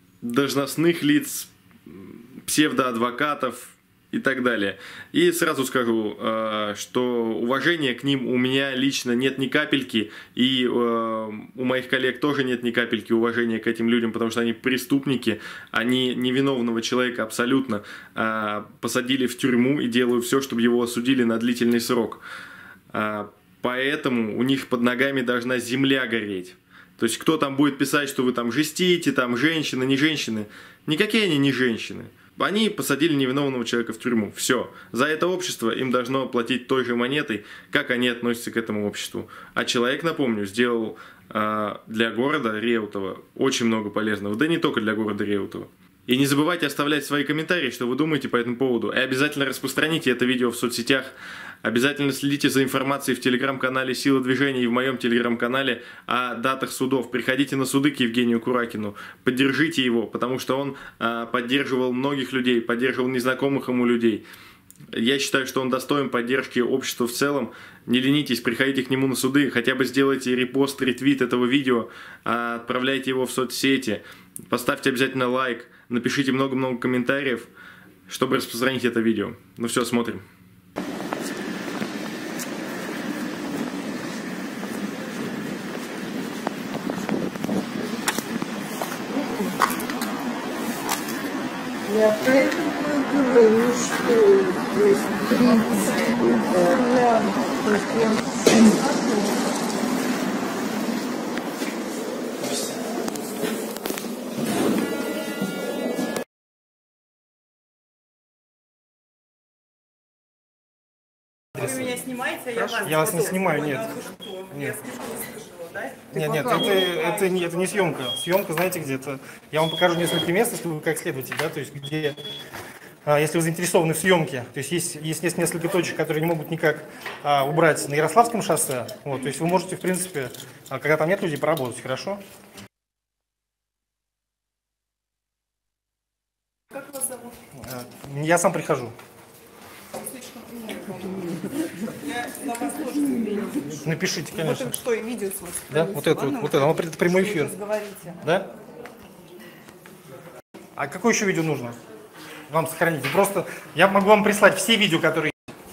должностных лиц, псевдоадвокатов и так далее. И сразу скажу, э, что уважения к ним у меня лично нет ни капельки, и э, у моих коллег тоже нет ни капельки уважения к этим людям, потому что они преступники, они невиновного человека абсолютно посадили в тюрьму и делают все, чтобы его осудили на длительный срок. Поэтому у них под ногами должна земля гореть. То есть кто там будет писать, что вы там жестите, там женщины, не женщины. Никакие они не женщины. Они посадили невиновного человека в тюрьму. Все. За это общество им должно платить той же монетой, как они относятся к этому обществу. А человек, напомню, сделал э, для города Реутова очень много полезного. Да не только для города Реутова. И не забывайте оставлять свои комментарии, что вы думаете по этому поводу. И обязательно распространите это видео в соцсетях. Обязательно следите за информацией в телеграм-канале «Сила движения» и в моем телеграм-канале о датах судов. Приходите на суды к Евгению Куракину, поддержите его, потому что он а, поддерживал многих людей, поддерживал незнакомых ему людей. Я считаю, что он достоин поддержки общества в целом. Не ленитесь, приходите к нему на суды, хотя бы сделайте репост, ретвит этого видео, а, отправляйте его в соцсети, поставьте обязательно лайк, напишите много-много комментариев, чтобы распространить это видео. Ну все, смотрим. Я поэтому говорю, что в принципе, да, Вы меня снимаете, а я вас Я вас не снимаю, нет. Нет. Нет, нет, это, это, не, это не съемка. Съемка, знаете, где-то. Я вам покажу несколько мест, если вы как следователь, да, то есть где, если вы заинтересованы в съемке, то есть есть, есть, есть несколько точек, которые не могут никак а, убрать на Ярославском шоссе, вот, то есть вы можете, в принципе, а, когда там нет людей, поработать, хорошо? Как вас зовут? А, Я сам прихожу. Напишите, Вот конечно. это что, и видео Да, вот это, вот, вот это, оно прямой эфир. Да? А какое еще видео нужно? Вам сохранить? Вы Просто я могу вам прислать все видео, которые